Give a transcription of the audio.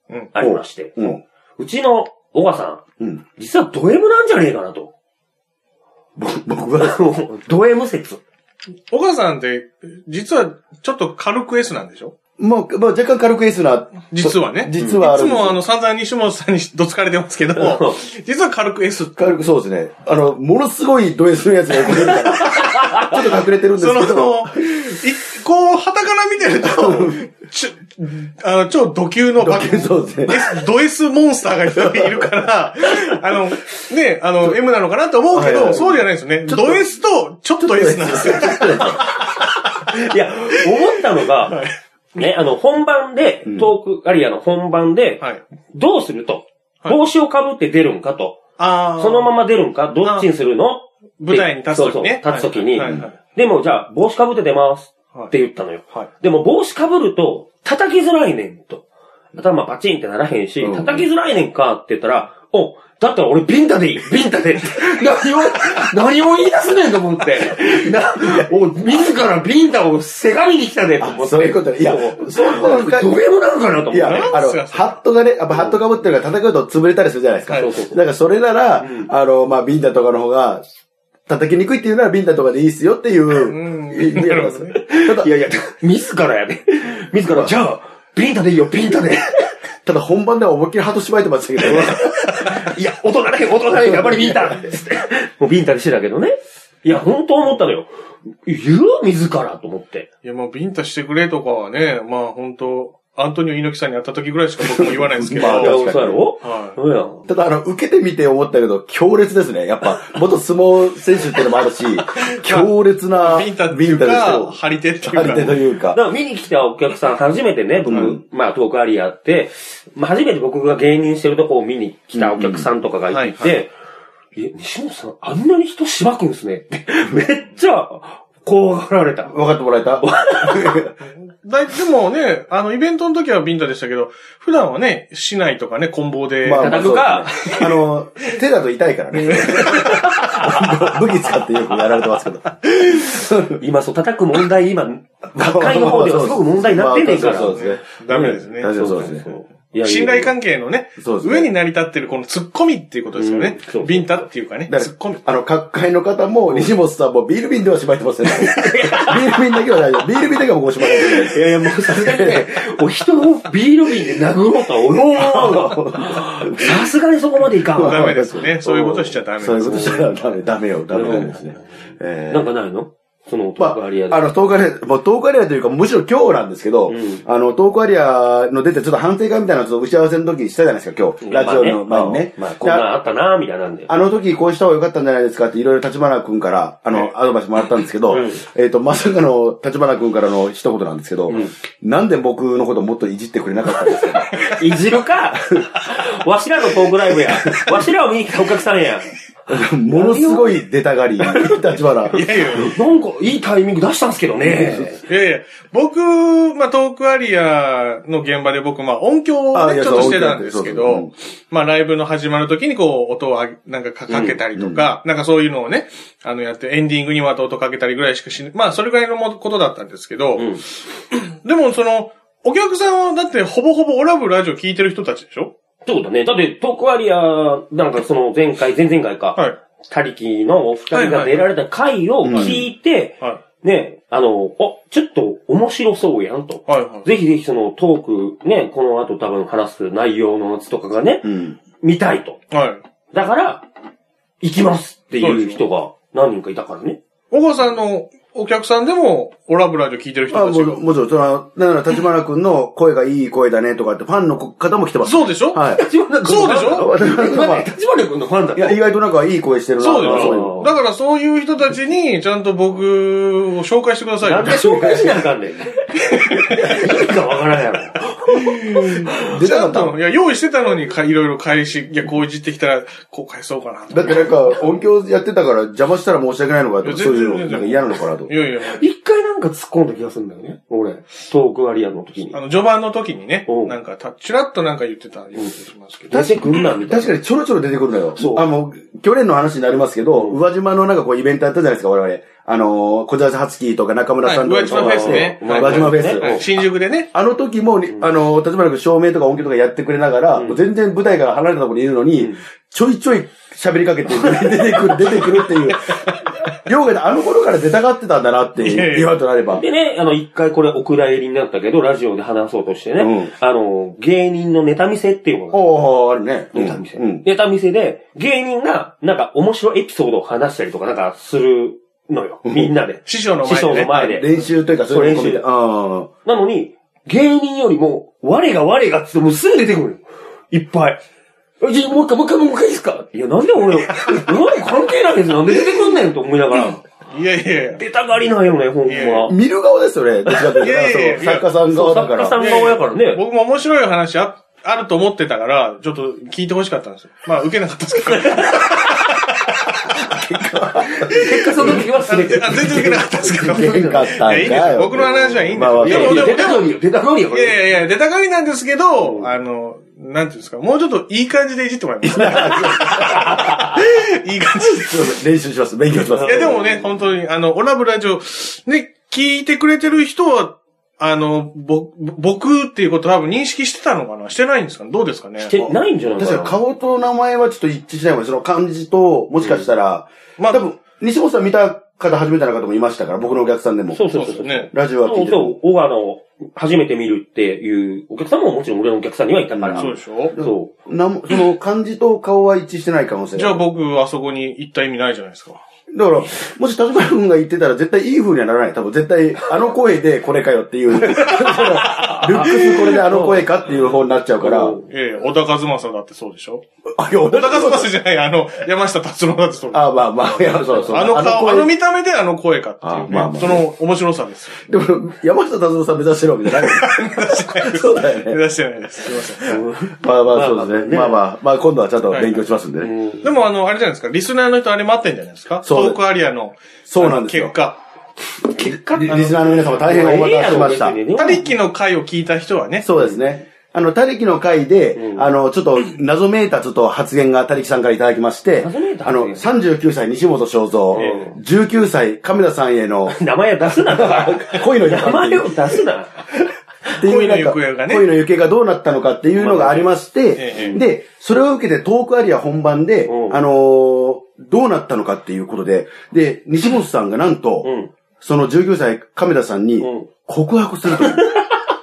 うんありまして、うん。うちの小川さうん。ん、実はド M なんじゃねえかな と。僕僕は、ド M 説。小川さんって、実はちょっと軽く S なんでしょもう、まあ、若干軽く S な、実はね。実はあるいんつですよもあの散々西本さんにどつかれてますけど、実は軽く S。 軽くそうですね。あの、ものすごいド S のやつが横にいる から、ちょっと隠れてるんでそすの、けいど、こう、旗から見てると、ちょ、あの、超ド級のバド級そうですね S ド S モンスターが一人いるから、あの、ね、あの、M なのかなと思うけはいはど、いそうじゃないですよね。ちょっとド S と、ちょっと S なんですよ。いや、思ったのが、ね、あの、本番で、トークアリアの本番で、はい。どうすると、はい帽子をかぶって出るんかと、あーそのまま出るんか、どっちにするのって舞台に立つ時ねそうそう、立つ時にはいはいはい。でも、じゃあ、帽子かぶって出ますって言ったのよ。はい。でも帽子かぶると、叩きづらいねんと。頭パチンってならへんし、うん叩きづらいねんかって言ったら、お、だったら俺ビンタでいいビンタで何を、何を言い出すねんと思って。な、お、自らビンタをせがみに来たねんと思って。そういうことねいやそうそういうことかド M なのかなと思って。いや、あなんのす、かそれハットがね、やっぱハットかぶってるから叩くと潰れたりするじゃないですか。はいそうそうそうだからそれなら、あの、まあ、ビンタとかの方が、叩きにくいっていうならビンタとかでいいっすよっていう、ん意味なんですよたなだい、やいや、自らやで。自ら、じゃあ、ビンタでいいよ、ビンタで。ただ本番では思いっきりハトしばいてましたけど、 いや、大人だけ、大人だけ、やっぱりビンタつって もうビンタにしてたけどね。いや、本当思ったのよ。言う自らと思って。いや、まあ、ビンタしてくれとかはね、まあ、本当アントニオ猪木さんに会った時ぐらいしか僕も言わないですけど。 まあいや、そうやろはいそうやん。ただあの、受けてみて思ったけど、強烈ですね。やっぱ、元相撲選手っていうのもある し、強烈なビンタっていうビンタか、です張り手っていうよ。張り手とか。いうかだ。から見に来たお客さん、初めてね、僕、まあ、トークアリアって、まあ、初めて僕が芸人してるとこを見に来たお客さんとかがいうんうんはて、え、西本さん、あんなに人しばくんですねって、 めっちゃ、怖がられた。分かってもら えただいでもね、あの、イベントの時はビンタでしたけど、普段はね、市内とかね、棍棒で。まあ叩くかそうですねあの、手だと痛いか らね。 武器使ってよくやられてますけど。今、そう、叩く問 題、今、学会の方ではすごく問題になってんねんから。まあそうそうそうですね。ダメですね。確かにそうですそうね。いや信頼関係のね、そうですね上に成り立ってるこの突っ込みっていうことですよねうんそう。ビンタっていうかね、だ突かっ込らみ、。あの、各界の方も、西本さんもビール瓶ではしまいて ません、ね。ビール瓶だけは大丈夫。ビール瓶だけはもうごしまいてまいやいや、もうさすがにね、お人のビール瓶で殴ろうとは思う。さすがにそこまでいかん わ。ダメですね。 そういうことしちゃダメせでん。すそういうことしたらダメ、ダメよ、ダメなんですね。えーなんかないのその、トまークアリアであ、あ。の、トークアリア、もうトークアリアというか、むしろ今日なんですけど、うんあの、トークアリアの出て、ちょっと反省会みたいなのをちょっと打ち合わせの時にしたじゃないですか、今日。ラジオの前にね。まあ、こんなんあったなみたいなんで。あの時こうした方が良かったんじゃないですかっていろいろ立花くんから、あの、アドバイスもらったんですけど、 うんえっ、と、まさかの立花くんからの一言なんですけど、んなんで僕のこともっといじってくれなかったんです かいじる かわしらのトークライブや。わしらを見に来たお客さんや。ものすごい出 たがり、立花。いやいやなんか、いいタイミング出したんすけどね。いやいや、僕、まあ、トークアリアの現場で僕、まあ、音響をあね、いちょやっとしてたんですけそう音響どって、まあ、ライブの始まる時に、こう、音をあげなんかかかけたりとか、なんかそういうのをね、あの、やって、エンディングにまた音かけたりぐらいしかし、まあ、それぐらいのもことだったんですけど、うん。でも、その、お客さんは、だって、ほぼほぼオラブラジオ聞いてる人たちでしょってことね。だって、トークアリア、なんかその前回、前々回か、はい。他力のお二人が出られた回を聞いて、はね、あの、お、ちょっと面白そうやんと。い。はい、はい。ぜひぜひそのトーク、ね、この後多分話す内容のやつとかがね、うん。見たいと。はい。だから、行きますっていう人が何人かいたからね。小川さんのお客さんでも、オラブラジオ聞いてる人あ、たちもう、が。もちろん、その、なんなら立花くんの声がいい声だねとかってファンの方も来てます。そうでしょはい。そうでしょ立花君のファンだろ立花君のファンだはいいや、意外となんかいい声してるなそうでしあいのょだからそういう人たちに、ちゃんと僕を紹介してくださいよなんで紹介しなあかんねん。意味がわからんやろ。出ちたゃかんったと、いや、用意してたのにか、いろいろ返し、いや、こういじってきたら、こう返そうかなと。だってなんか音響やってたから邪魔したら申し訳ないのかといか、やそういう全の然全然なんか嫌なのかなとい。やいや、一回なんか突っ込んだ気がするんだよね。俺、トークアリアの時にあ。の、序盤の時にねおう、なんか、た、ちらっとなんか言ってたような気がしますけど。出してくんな、みたいな。確かにちょろちょろ出てくるのよ。そうあの、去年の話になりますけど、うん宇和島のなんかこうイベントやったじゃないですか、我々。あのー、小沢初樹とか中村さんとか。はい宇和島フェスね宇和島フェス。ははいい新宿でね、あの時もに、あのー、立花君照明とか音響とかやってくれながら、もう全然舞台から離れたところにいるのに、うんちょいちょい喋りかけて、出てくる、出てくるっていう。ようがねあの頃から出たがってたんだなっていやいや。今となれば。でね、あの、一回これお蔵入りになったけど、ラジオで話そうとしてね、うんあの、芸人のネタ見せっていうのがおー、あるね。ネタ見せ。うん。ネタ見せで、芸人が、なんか面白いエピソードを話したりとかなんかするのよ。みんなで 師匠の師前匠でのね。前で。練習というか、そういうの込みで。そう練習ああ。なのに、芸人よりも、我が我がっつってもうすぐ出てくるよ。いっぱい。えじゃあもう一回、もう一回、もう一回いいですかいや、なんで俺、 なんで関係ないですなんで出てくんねんと思いながら。いやいやいや。出たがりなんよね、ほんいやま。見る側ですよね。どっちかっていやいやいいやうと、その作家さん側だか作家さんら。側やからね。僕も面白い話あ、あると思ってたから、ちょっと聞いてほしかったんですよ。まあ、受けなかったですけど。結果その時はあすべのあて。全然受けなかったですけど。出んかったんかよいやいいですよ僕の話はいいんですよまあまあいやいや出たがりよ、出たがりよ、こいやれ。いやいや、出たがりなんですけうど、んあの、なんていうんですか、もうちょっといい感じでいじってもらいます。いい感じで。そうそう練習します。勉強します。いや、でもね、本当に、あの、オラブラジオ、ね、聞いてくれてる人は、あの、ぼ、僕っていうこと多分認識してたのかなしてないんですかねどうですかねしてないんじゃない確かかにな。顔と名前はちょっと一致しないもんねその漢字と、もしかしたら、まあ、多分、西本さん見た方、初めての方もいましたから、僕のお客さんでも。そうそそううそうそですう。ね。ラジオは聞そいうてそも。う、小川の初めて見るっていうお客さんももちろん俺のお客さんにはいたから。そうでしょそなんその漢字と顔は一致してない可能性じゃあが。僕、あそこに行った意味ないじゃないですか。だから、もし立花君が言ってたら絶対いい風にはならない。多分絶対、あの声でこれかよっていう。そのルックスこれであの声かっていう方になっちゃうう。から。うんええ小田和正だってそうでしょあ、いや、小小田和正じゃない、あの、山下達郎だってそうでしょあ、まあまあ、いや、そうそう。あの顔、あの声見た目であの声かっていうあね。まあまあその面白さですよ。でも、山下達郎さん目指してるわけじゃない。そうだよ目ね。指してないです。すいません。まあまあ、そうですね。まあまあ、まあ今度はちゃんと勉強しますんでね。でもあの、あれじゃないですか、リスナーの人あれ待ってんじゃないですかそうトークアリアの。そうなんですよあの結果。結果リリスナーの皆様大変お待たせしました。他力の回を聞いた人はね、そうですね。あの、他力の会で、うんあの、ちょっと、謎めいたちょっと発言が他力さんからいただきまして、謎めいたあの、39歳西本正蔵、え19歳亀田さんへの 名前を出すな。恋の名前を表出すな。っていう恋のなんか行方がね恋の行方がどうなったのかっていうのがありましえて、えで、それを受けてトークアリア本番で、うんあのーどうなったのかっていうことで、で、西本さんがなんと、うん。その19歳亀田さんにうん告白す るという、